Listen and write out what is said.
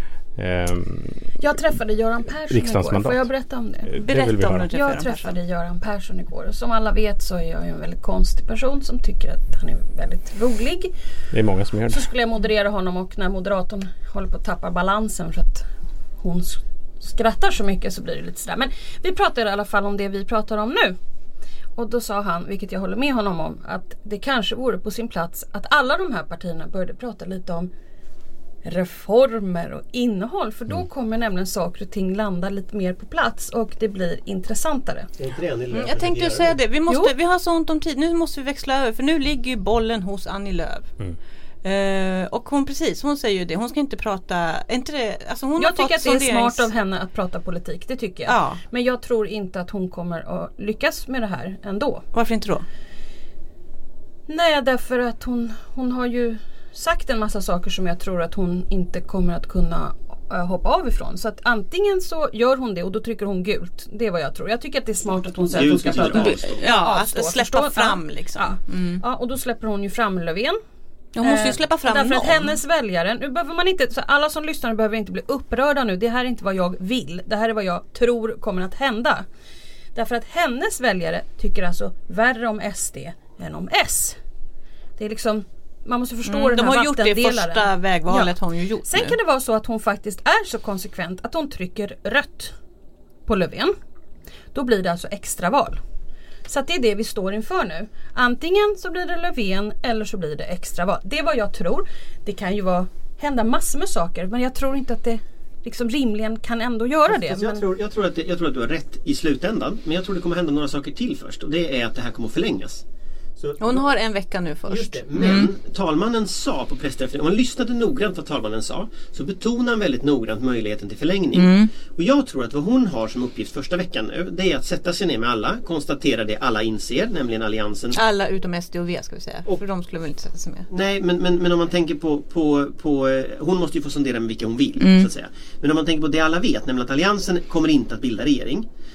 Jag träffade Göran Persson igår. Får jag berätta om det? det Berätta om höra. du träffade Jag träffade Göran Persson igår. Som alla vet så är jag en väldigt konstig person som tycker att han är väldigt rolig. Det är många som gör Så det. skulle jag moderera honom och när moderatorn håller på att tappa balansen för att hon skrattar så mycket så blir det lite sådär. Men vi pratar i alla fall om det vi pratar om nu. Och då sa han, vilket jag håller med honom om, att det kanske vore på sin plats att alla de här partierna började prata lite om reformer och innehåll. För då kommer nämligen saker och ting landa lite mer på plats och det blir intressantare. Mm, jag tänkte ju säga det. Vi, måste, vi har så ont om tid. Nu måste vi växla över för nu ligger ju bollen hos Annie Lööf. Eh, och hon precis, hon säger ju det. Hon ska inte prata, inte det, alltså hon har Jag tycker att det är sonderings- smart av henne att prata politik, det tycker jag. Ja. Men jag tror inte att hon kommer att lyckas med det här ändå. Varför inte då? Nej, därför att hon, hon har ju sagt en massa saker som jag tror att hon inte kommer att kunna eh, hoppa av ifrån. Så att antingen så gör hon det och då trycker hon gult. Det är vad jag tror. Jag tycker att det är smart att hon säger att hon ska prata avstå. Ja, Avstå, att släppa förstå? fram liksom. Ja. ja, och då släpper hon ju fram Löfven. Hon måste ju Eh, släppa fram Därför någon. att hennes väljare, nu behöver man inte, så alla som lyssnar behöver inte bli upprörda nu. Det här är inte vad jag vill. Det här är vad jag tror kommer att hända. Därför att hennes väljare tycker alltså värre om SD än om S. Det är liksom, man måste förstå Mm, den de här har gjort det första vägvalet har hon ju gjort Sen nu. kan det vara så att hon faktiskt är så konsekvent att hon trycker rött på Löfven. Då blir det alltså extraval. Så att det är det vi står inför nu. Antingen så blir det Löfven eller så blir det extraval. Det är vad jag tror. Det kan ju vara, hända massor med saker men jag tror inte att det liksom rimligen kan ändå göra det. Fast jag, Men, tror, jag, tror att jag tror att du har rätt i slutändan. Men jag tror det kommer hända några saker till först. Och det är att det här kommer att förlängas. Så, Hon har en vecka nu först. det. Men talmannen sa på pressträffen, om man lyssnade noggrant vad talmannen sa så betonade han väldigt noggrant möjligheten till förlängning. Och jag tror att vad hon har som uppgift första veckan nu det är att sätta sig ner med alla, konstatera det alla inser, nämligen Alliansen. Alla utom SD och V ska vi säga. Och- för de skulle väl inte sätta sig med. Nej men, men, men om man tänker på, på, på eh, Hon måste ju få sondera med vilka hon vill Mm. så att säga. Men om man tänker på det alla vet, nämligen att Alliansen kommer inte att bilda regering.